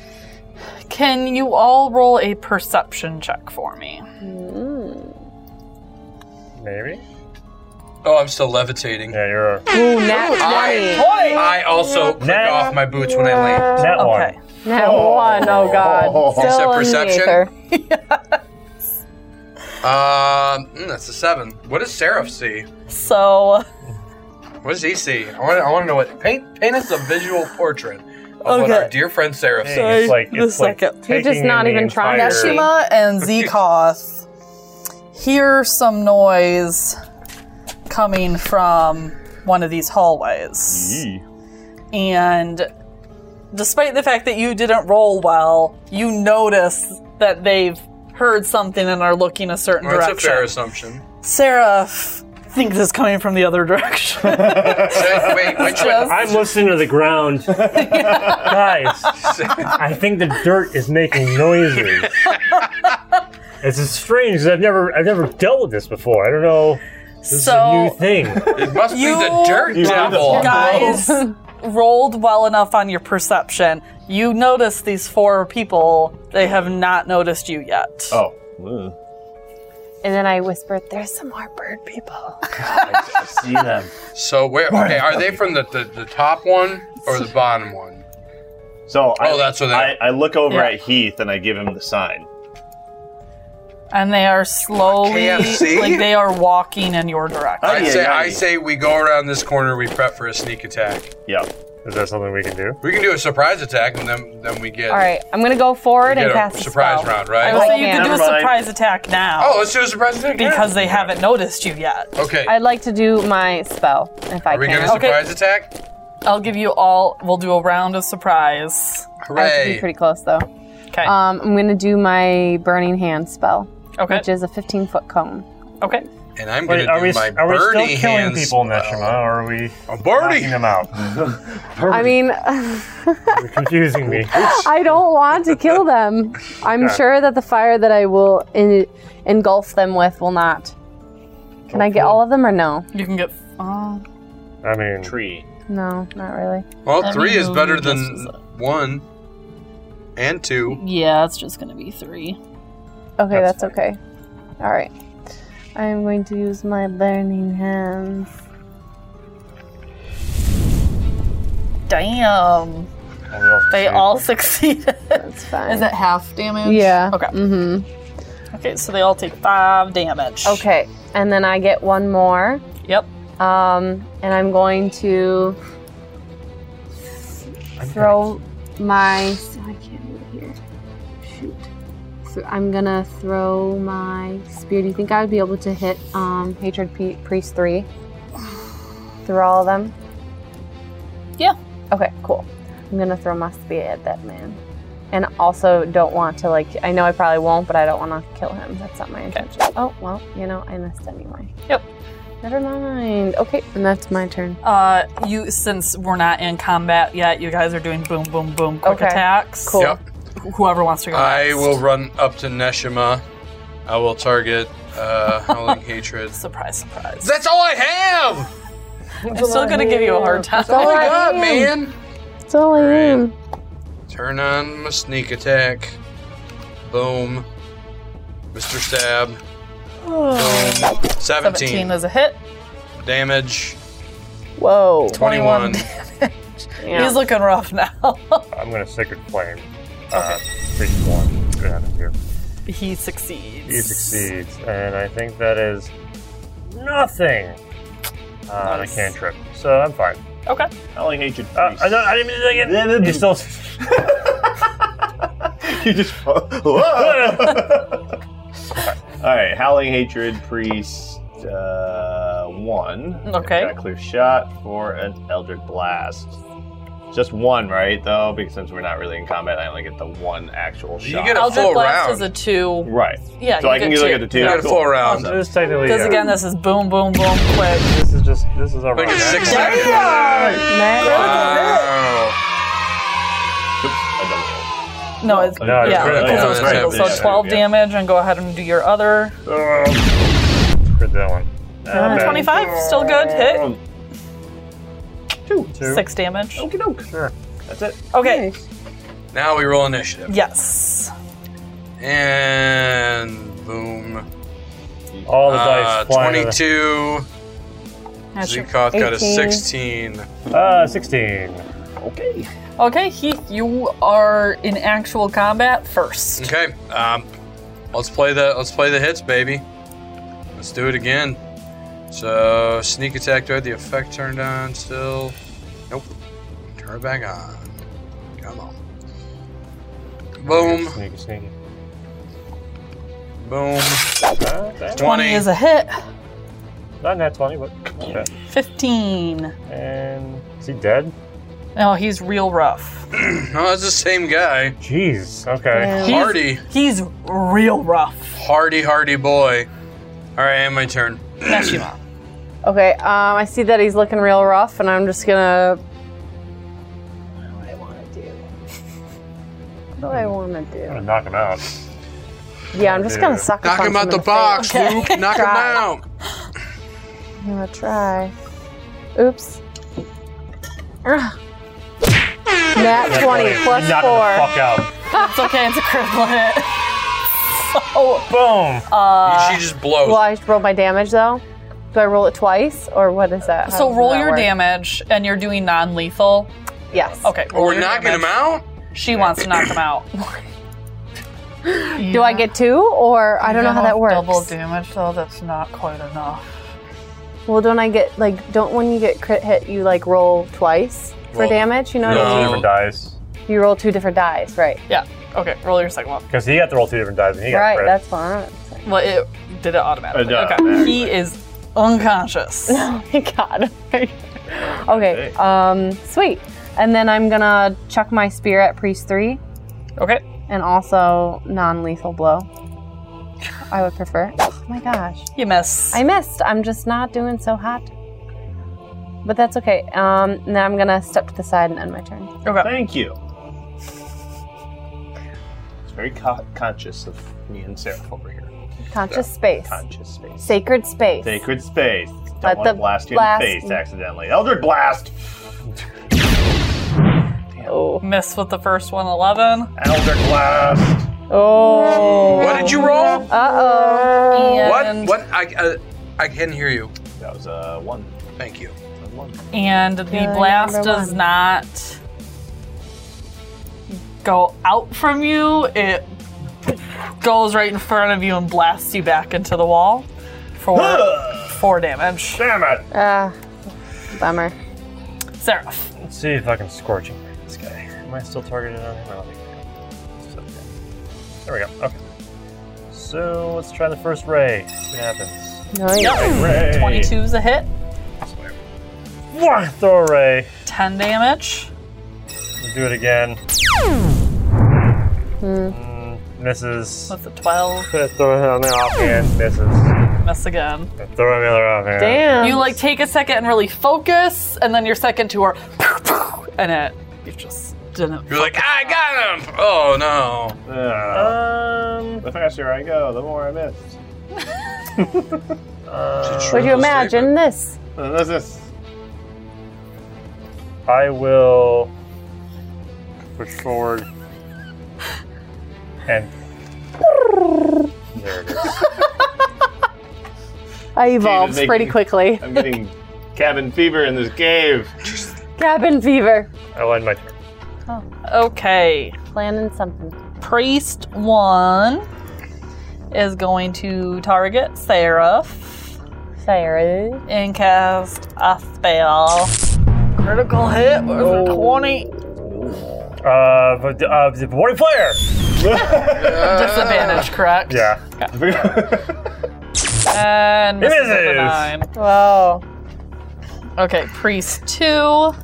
Can you all roll a perception check for me? Maybe. Oh, I'm still levitating. Yeah, you're a Ooh, nat I, I also click Nah. off my boots when I land. net Okay. one. one. Nat one. Oh Oh. god. Still Is that in perception? the ether. Um, mm, that's a seven. What does Seraph see? So What does he see? I want. I want to know what. Paint. Paint us a visual portrait of what our Okay. dear friend Seraph Dang, sees. it's like the it's like second- You're just taking not in the even trying. entire- That's- Neshima and Zekoth hear some noise coming from one of these hallways. And despite the fact that you didn't roll well, you notice that they've heard something and are looking a certain Well, that's a direction. fair assumption. Seraph thinks it's coming from the other direction. So, wait, which one? I'm listening to the ground, guys. I think the dirt is making noises. This is strange. 'cause I've never I've never dealt with this before. I don't know. This is a new so thing. It must You- be the dirt You found devil. us. guys rolled well enough on your perception. You notice these four people. They have not noticed you yet. Oh. And then I whispered, "There's some more bird people." I see them. So where? Okay, are they from the, the, the top one or the bottom one? So I, Oh, that's what they- I, I look over Yeah. at Heath and I give him the sign. And they are slowly, KFC? like they are walking in your direction. Aye, I say. aye, aye. I say we go around this corner. We prep for a sneak attack. Yeah. Is that something we can do? We can do a surprise attack, and then then we get. All right, I'm gonna go forward We get and a cast a surprise spell. round, I right? would like say you it. can do a Never mind. surprise attack now Oh, let's do a surprise attack now. because they haven't noticed you yet. Okay. I'd like to do my spell if I Are we can. gonna Okay. surprise attack? I'll give you all. We'll do a round of surprise. I have to be Hooray! pretty close though. Okay. Um, I'm gonna do my burning hand spell, okay. which is a 15 foot cone. okay. And I'm gonna Wait, are do we my are we still birdie killing hands. people, Neshima, or are we A knocking birdie. them out? I mean, You're confusing me. I don't want to kill them. I'm sure that the fire that I will en- engulf them with will not Can I get all of them or no? You can get. Uh, I mean, Tree. No, not really. Well, Let me three is know better who than guesses it. one and two. yeah, it's just gonna be three. Okay, That's that's, okay. All right. I am going to use my burning hands. Damn. nobody else They can all succeeded. That's fine. Is it half damage? Yeah. Okay. Mm-hmm. Okay, so they all take five damage. Okay, and then I get one more. Yep. Um, and I'm going to see. I'm throw my. oh, I can't do it here. Shoot. So I'm gonna throw my spear. Do you think I would be able to hit um, Hatred P- Priest three through all of them? Yeah. Okay. Cool. I'm gonna throw my spear at that man, and also don't want to like. I know I probably won't, but I don't want to kill him. That's not my intention. Oh well, you know I missed anyway. Yep. Never mind. Okay, and that's my turn. Uh, you since we're not in combat yet, you guys are doing boom, boom, boom, quick Okay. attacks. Cool. Yep. Wh- Whoever wants to go. I next. will run up to Neshima. I will target uh, Howling Hatred. Surprise, surprise. That's all I have! I'm still gonna give you a hard time. Oh my I god, am. man! That's all I Great. am. Turn on my sneak attack. Boom. Mr. Stab. Boom. 17, 17 is a hit. damage. Whoa. 21. Yeah. He's looking rough now. I'm gonna sacred flame. Uh, okay. one. Good out of here. he succeeds. He succeeds, and I think that is nothing uh, on a Nice. cantrip. So I'm fine. Okay. I only hate you. Uh, I, don't, I didn't mean to take it. You still. You just. Whoa! All right, Howling Hatred Priest uh, 1. Okay. Got a clear shot for an Eldritch Blast. Just one, right, though? Because since we're not really in combat, I only get the one actual You shot. get a Eldritch full Blast round. is a two. right. Yeah, So you I can get look two. at the two. You got a Cool. full round. This is technically. Because yeah. again, this is boom, boom, boom, quick. this is just. This is our. Like round. a six Yeah. second. Oops, I No, it's No, it's yeah, critical. because it was Yeah, critical. that's So right. twelve Yeah. damage, and go ahead and do your other Screw Oh, that one. Not bad. twenty-five. Still good hit. doubled. Two. Six damage. Okie doke. That's it. Okay. Now we roll initiative. Yes. And boom. All the Uh, dice flying. 22. Zekoth got a 18. 16. Uh, 16. Okay. Okay, Heath, you are in actual combat first. Okay. Um, let's play the let's play the hits, baby. Let's do it again. So sneak attack. Do I have the effect turned on still? Nope. Turn it back on. Come on. Boom. Sneaky, sneaky. Boom. Uh, that's Twenty Twenty. is a hit. not that 20, but. Okay. Fifteen. And. Is he dead? No, he's real rough. No, that's Oh, the same guy. Jeez. Okay. He's- Hardy, He's real rough. hardy, hardy boy. All right, and my turn. Neshima. Okay, um, I see that he's looking real rough, and I'm just gonna. What do I want to do? I'm What gonna knock him out. do I want to do? Yeah, I'm just gonna do? suck Knock him out the box, Luke. Knock him Try. out. I'm gonna try. Oops. Ugh. Nat 20 plus Knock him the 4. fuck out. It's okay. It's a critical hit. So, Boom. she just blows. Well, I should roll my damage though. Do I roll it twice, or what is that? How so does roll that your work? damage, and you're doing non-lethal. Yes. Okay. oh, roll we're your knocking damage. him out. She wants to knock him out. Do I get two, or I don't know how that works? Double damage, though. That's not quite enough. Well, don't I get like don't when you get crit hit, you like roll twice for Roll- damage? You know what No. I Two mean? different dice. You roll two different dice, right? Yeah. Okay. Roll your second one. Because he got to roll two different dice and he got right, crit. that's fine. Well, it did it automatically. It did okay. automatically. He is unconscious. Oh my god. okay, um, sweet. And then I'm gonna chuck my spear at priest three, okay. and also non-lethal blow. I would prefer. Oh my gosh, You miss. I missed. I'm just not doing so hot. But that's okay. Um, and then I'm gonna step to the side and end my turn. okay. Thank you. It's very co- conscious of me and Seraph over here. Conscious space. Conscious space. Sacred space. Sacred space. Don't Let want to the blast you blast- in the face accidentally. Eldritch blast. Miss with the first one, 11. Eldritch blast. Oh. What did you roll? Uh oh. What? And, What? I, uh, I can hear you. That was a one. Thank you. A one. and the Good, blast number does one. not go out from you. It goes right in front of you and blasts you back into the wall for four damage. Damn it! Ah. Bummer. Seraph. Let's see if I can scorching ray this guy. Am I still targeted on him? I don't think I am. It's okay. There we go. Okay. So let's try the first ray. See what happens. Nice. Ray. 22's a hit. Wah! Throw a ray. 10 damage. We'll do it again. Hmm. Mm, misses. That's a 12. Throw it on the offhand. Misses. Miss again. Throw another offhand. Damn. You like take a second and really focus, and then your second two are and it you just didn't. You're like, I got him. Oh no. Uh, Um. the faster I go, the more I miss. Would you imagine this? Uh, This is I will push forward and there it is. I evolved making- pretty quickly. I'm getting cabin fever in this cave. Cabin fever. I'll end my turn. Okay, Planning something. priest one is going to target Seraph Sorry. and cast a spell. Critical hit with a twenty Uh, but uh, the warning flare. disadvantage, correct? Yeah. and misses with a misses. nine. Wow. Okay, priest two